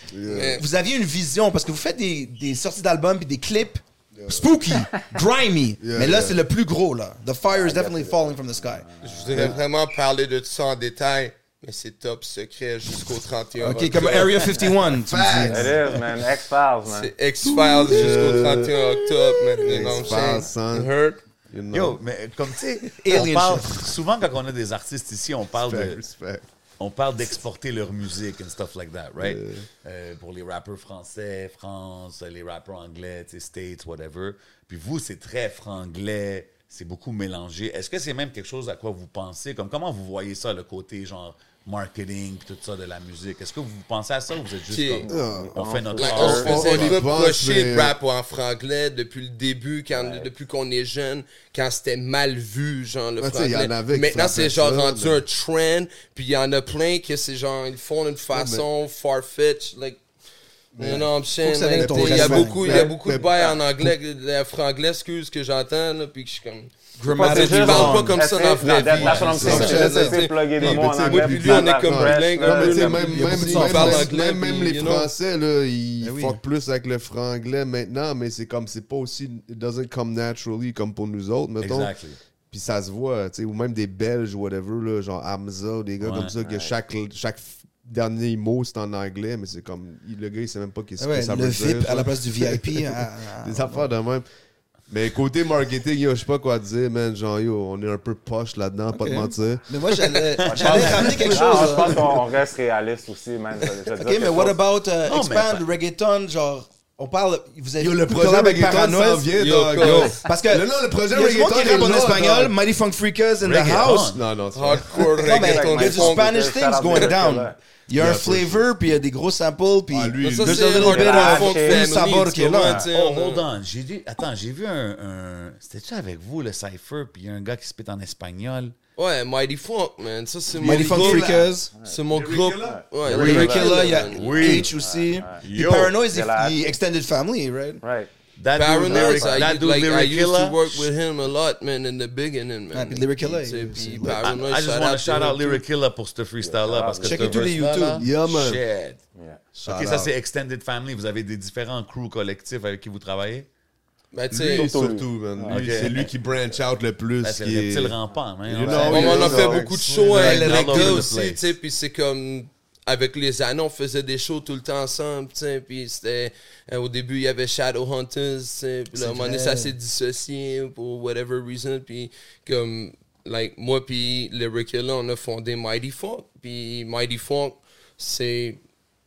Euh, Vous aviez une vision, parce que vous faites des, des sorties d'albums puis des clips spooky, grimy. Yeah, Mais là, yeah. c'est le plus gros, là. The fire is definitely falling from the sky. je voudrais vraiment parler de tout ça en détail, mais c'est top secret jusqu'au Ah, 31 OK, octobre. comme Area 51, tu me dis. It is, man. X-Files, man. C'est X-Files Euh, jusqu'au 31 octobre, man. You know what I'm X-Files, saying? hein. You heard? You know. Yo, mais comme tu sais, on Alien parle- souvent quand on a des artistes ici, on parle Respect, de, respect. on parle d'exporter leur musique and stuff like that, right? Euh, pour les rappeurs français, France, euh, les rappeurs anglais, tu sais, States, whatever. Puis vous, c'est très franglais, c'est beaucoup mélangé. Est-ce que c'est même quelque chose à quoi vous pensez? Comme comment vous voyez ça, le côté genre marketing, puis tout ça de la musique? Est-ce que vous pensez à ça ou vous êtes juste Ok. comme, on fait notre Like, art? on se on- on y faisait pense, reprocher mais- de rap en franglais depuis le début, quand, depuis qu'on est jeune, quand c'était mal vu, genre le Ouais, tu sais, franglais. il y en avait qui Maintenant, frappaient c'est genre ça, rendu mais- un trend, puis il y en a plein que c'est genre, ils font d'une façon far-fetched, like, you know what I'm saying? Faut que ça Like, vienne Il y a ton beaucoup, il y a respect. beaucoup de Mais- ah. bails en anglais, de- en franglais, excuse, que j'entends, là, puis que je suis comme... Grammatically Je parle pas wrong. comme ça dans la vraie vie. That's what I'm saying. Ouais, C'est juste c'est ça. essayer de plugger des Non, mots mais en tu sais, anglais. moi, puis lui, puis lui, on est comme bilingue, Non, mais tu sais, là, même, il y a même, beaucoup de même, gens qui parlent même- anglais, même puis, les you know. Français, là, ils Ben oui. fuck plus avec le franglais maintenant, mais c'est comme, c'est pas aussi, it doesn't come naturally comme pour nous autres, mettons. Exactly. Puis ça se voit, tu sais, ou même des Belges, whatever, là, genre Hamza, des gars Ouais, comme ça, que chaque, chaque f- dernier mot, c'est en anglais, mais c'est comme, il- le gars, il sait même pas qu'est-ce Ah Ouais, que ça le veut dire. VIP à la ça. place du VIP. à- à- Des affaires de même. Mais côté marketing, yo, je sais pas quoi dire, man. Genre, yo, on est un peu poche là-dedans, pas de Ok. mentir. Mais moi, j'allais j'allais ramener quelque Non, chose. je là. pense qu'on Ah, on reste réaliste aussi, man. Ça veut dire OK, quelque mais what chose. about euh, Non, mais- expand reggaeton, genre on parle vous avez Yo, le beaucoup projet collab avec reggaeton s'en Paranoise. vient, Yo, dog. yo. parce que Le- non, le projet il y a du monde qui reggaeton rappe en est là, espagnol, dog. Mighty Funk Freakers in the Reggaeton. house. Non, non, c'est pas Hardcore Non, mais reggaeton, il y a du funk. Spanish Shout things out going to down. Ricard. Il y a un Yeah, for flavor, puis il y a des gros samples, puis Ah, lui, Mais ça, there's c'est a little bit of Funk full family, sabor qui est tu vois, là. tu sais. Oh, Euh, hold on. J'ai vu... Attends, j'ai vu un... un... C'était-tu avec vous, le Cypher, puis il y a un gars qui se pète en espagnol? Ouais, Mighty Funk, man. Ça, c'est mon Mighty Funk groupe. Freakers, C'est mon groupe. Ouais, Ray Killer, il y a man. Oui. H aussi. Puis Yo. Paranoise, il- Yeah, il extended family, right? Right. That dude, Paranoid, lyric, I, that used- dude, like, I lyric used killer. to work with him a lot, man, in the beginning, Ah, man. puis Lyric Killer, Tu sais, il- puis I, Paranoid, I just shout want to out shout to out him, Lyric Killer pour ce freestyle-là Ah, Ah, parce que Checkez ce tous les verse-là, là, YouTube. Yeah, man. Shit. Yeah. Ok, ça c'est Extended Family. Vous avez des différents crews collectifs avec qui vous travaillez. Ben, tu sais, Lui, surtout, man. Lui, Ok. C'est lui qui branch out le plus. Là, C'est qui le est- reptile rampant, man. You Ouais. know, bon, you on a know. fait beaucoup de shows Ouais, avec les all over gars the aussi, place. tu sais, puis c'est comme... Avec les années, on faisait des shows tout le temps ensemble, tu sais, puis c'était... euh, au début, il y avait Shadowhunters, tu sais, puis là, à un moment donné, ça s'est dissocié pour whatever reason, puis comme... Like, moi puis Lyric Killer, on a fondé Mighty Funk, puis Mighty Funk, c'est...